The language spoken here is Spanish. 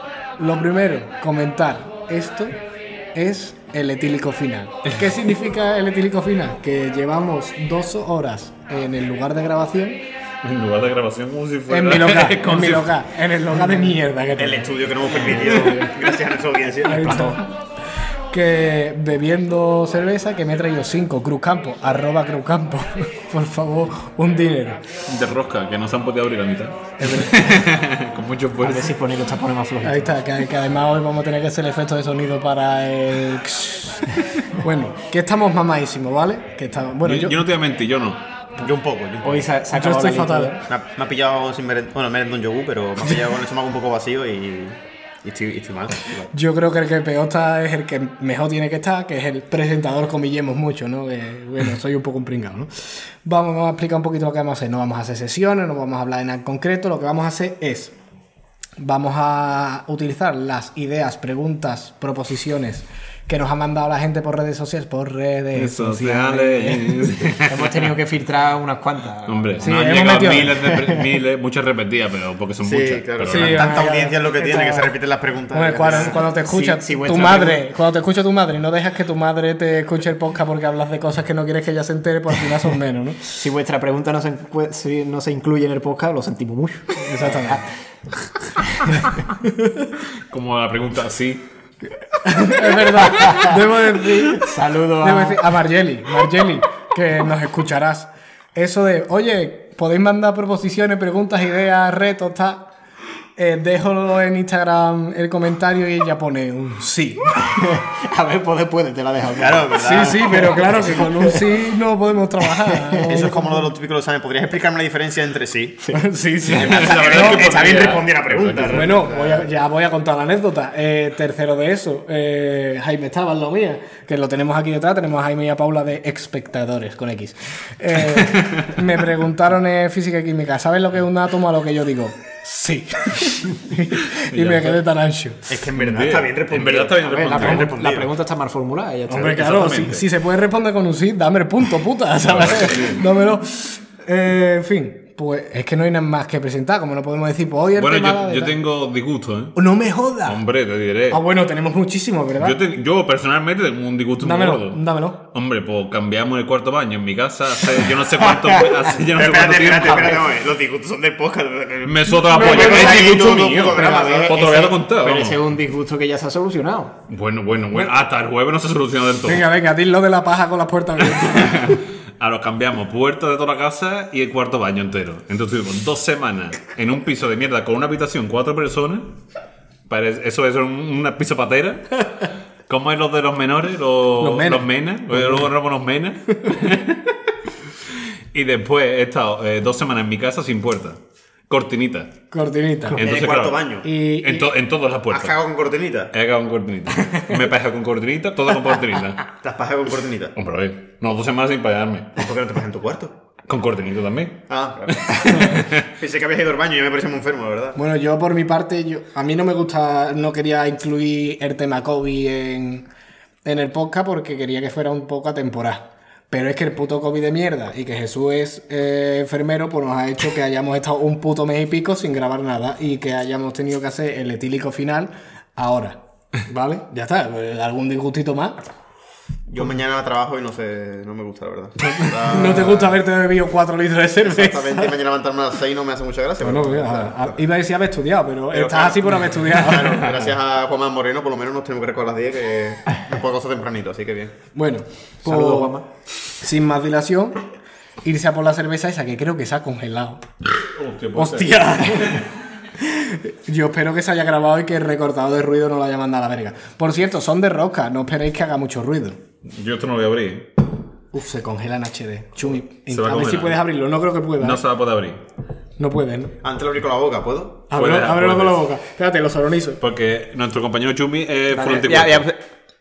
Lo primero, comentar. Esto es el etílico final. ¿Qué significa el etílico final? Que llevamos dos horas en el lugar de grabación. En lugar de grabación, como si fuera. En mi local, en como mi si- local, en el local de mierda que El tengo. estudio que no hemos permitido, gracias a nuestra audiencia. Ahí está. Que bebiendo cerveza, que me he traído 5, Cruzcampo, arroba Cruzcampo, por favor, un dinero. De rosca, que no se han podido abrir la mitad. Con mucho A ver esfuerzo. si ponerlo está poniendo más flojito. Ahí está, que, que además hoy vamos a tener que hacer el efecto de sonido para el... Bueno, que estamos mamadísimos, ¿vale? Que estamos... Bueno, yo, yo, yo no te voy a mentir, yo no. Yo un poco, yo un poco. Hoy se, ha- se ha yo acabado estoy la licuadora. fatal. Me ha, me ha pillado sin merendar, bueno, merendó un yogur, pero me ha pillado con el estómago un poco vacío y, y estoy, y estoy mal. Yo creo que el que peor está es el que mejor tiene que estar, que es el presentador, comillemos mucho, ¿no? Que, bueno, soy un poco un pringado, ¿no? Vamos, vamos a explicar un poquito lo que vamos a hacer. No vamos a hacer sesiones, no vamos a hablar de nada en concreto. Lo que vamos a hacer es, vamos a utilizar las ideas, preguntas, proposiciones que nos ha mandado la gente por redes sociales, por redes sociales. sociales. Hemos tenido que filtrar unas cuantas. Hombre, Sí, no han hemos llegado metido- miles, de pre- miles, muchas repetidas, pero porque son muchas. pero Sí, no- bueno, tanta ya, audiencia es lo que tiene, que está- se repiten las preguntas. Hombre, cuando, cuando te escucha Si- si tu vuestra madre, cuando te escucha tu madre y no dejas que tu madre te escuche el podcast porque hablas de cosas que no quieres que ella se entere, pues al final son menos, ¿no? Si vuestra pregunta no se, encue- si no se incluye en el podcast, lo sentimos mucho. Exactamente. Como la pregunta, sí. Es verdad. Ah. Debo decir, Saludos debo a... decir a Margeli, Margeli, que nos escucharás. Eso de, oye, podéis mandar proposiciones, preguntas, ideas, retos, tal. Eh, déjalo en Instagram el comentario y ella pone un sí. a ver, pues después te la dejo. Claro, ¿verdad? Sí, sí, pero claro que con un sí no podemos trabajar. Eso es como lo de los típicos exámenes. ¿Podrías explicarme la diferencia entre sí? Sí, sí. La verdad es que Está bien podría- respondí la pregunta. Bueno, voy a- ya voy a contar la anécdota. Eh, tercero de eso, eh, Jaime estaba lo mía, que lo tenemos aquí detrás, tenemos a Jaime y a Paula de espectadores con X. Eh, me preguntaron en física y química, ¿sabes lo que es un átomo? A lo que yo digo, sí. y me quedé tan ancho. Es que en verdad está bien En respondido. verdad está bien A ver, la, respondido. pregunta- respondido. la pregunta está mal formulada. ya está. Hombre, claro, si, exactamente. si se puede responder con un sí, dame el punto, puta, ¿sabes? Dámelo. Eh, en fin, pues es que no hay nada más que presentar, como no podemos decir, pues hoy el Bueno, tema era yo, de yo tal- tengo disgusto, ¿eh? No me jodas. Hombre, te diré. Ah, bueno, tenemos muchísimo, ¿verdad? Yo, te- yo personalmente tengo un disgusto muy Dámelo, gordo. dámelo. Hombre, pues cambiamos el cuarto baño en mi casa hace yo no sé cuánto, hace yo no sé cuánto tiempo. hombre, Los disgustos son del podcast. Me sota la No, polla, no, no, es no, disgusto no, no, mío. no, no, no, no, no, Pues todavía lo he contado. Pero vamos. ¿eh? ese es un disgusto que ya se ha solucionado. Bueno, bueno, bueno. Hasta el jueves no se soluciona del todo. Venga, venga, dilo de la paja con las puertas abiertas. Ahora cambiamos puerta de toda la casa y el cuarto baño entero. Entonces estuvimos dos semanas en un piso de mierda con una habitación, cuatro personas. Parece- eso es un- una piso patera. ¿Cómo es los de los menores? Los, Los menas. Los menas. Oye, Luego nos los menas. y después he estado eh, dos semanas en mi casa sin puerta. Cortinita. Cortinita. En el cuarto baño. Y, En, to- en todas las ¿Has puertas. cagado con cortinita? He cagado con cortinita. Me he pajeado con cortinita, todo con cortinita. ¿Te has pasado con cortinita? Hombre, a ver. No, dos semanas sin pajearme. ¿Por qué no te pasas en tu cuarto? Con cortinita también. Ah, Pensé que habías ido al baño y ya me parecía muy enfermo, la verdad. bueno, yo por mi parte, yo, a mí no me gusta, no quería incluir el tema COVID en, en el podcast porque quería que fuera un poco atemporal. Pero es que el puto COVID de mierda y que Jesús es eh, enfermero, pues nos ha hecho que hayamos estado un puto mes y pico sin grabar nada y que hayamos tenido que hacer el etílico final ahora. ¿Vale? Ya está, eh, algún disgustito más. Yo mañana trabajo y no sé, no me gusta, la verdad. No te gusta haberte bebido 4 litros de cerveza. Exactamente, y mañana levantarme a las 6 no me hace mucha gracia. Bueno, pero- mira, a- a- iba a decir haber estudiado, pero, Pero estás claro. así por haber estudiado. Claro, gracias a Juanma Moreno, por lo menos nos tenemos que recordar a las 10 que nos puedo acostar tempranito, así que bien. Bueno, Saludos, pues, Juanma. sin más dilación, irse a por la cerveza esa que creo que se ha congelado. Hostia, pues, ¡Hostia! Yo espero que se haya grabado y que el recortado de ruido no lo haya mandado a la verga. Por cierto, son de rosca, no esperéis que haga mucho ruido. Yo esto no lo voy a abrir. Uf, se congela en HD. Chumi, Se va a a ver si congelar. puedes abrirlo, no creo que pueda. No No, se va a poder abrir. puedes, ¿no? Antes lo abrí con la boca, ¿puedo? Ábrelo- Puede, ah, ábrelo puede. con la boca. Espérate, lo soronizo. Porque nuestro compañero Chumi es fronticuerpo. Ya, ya,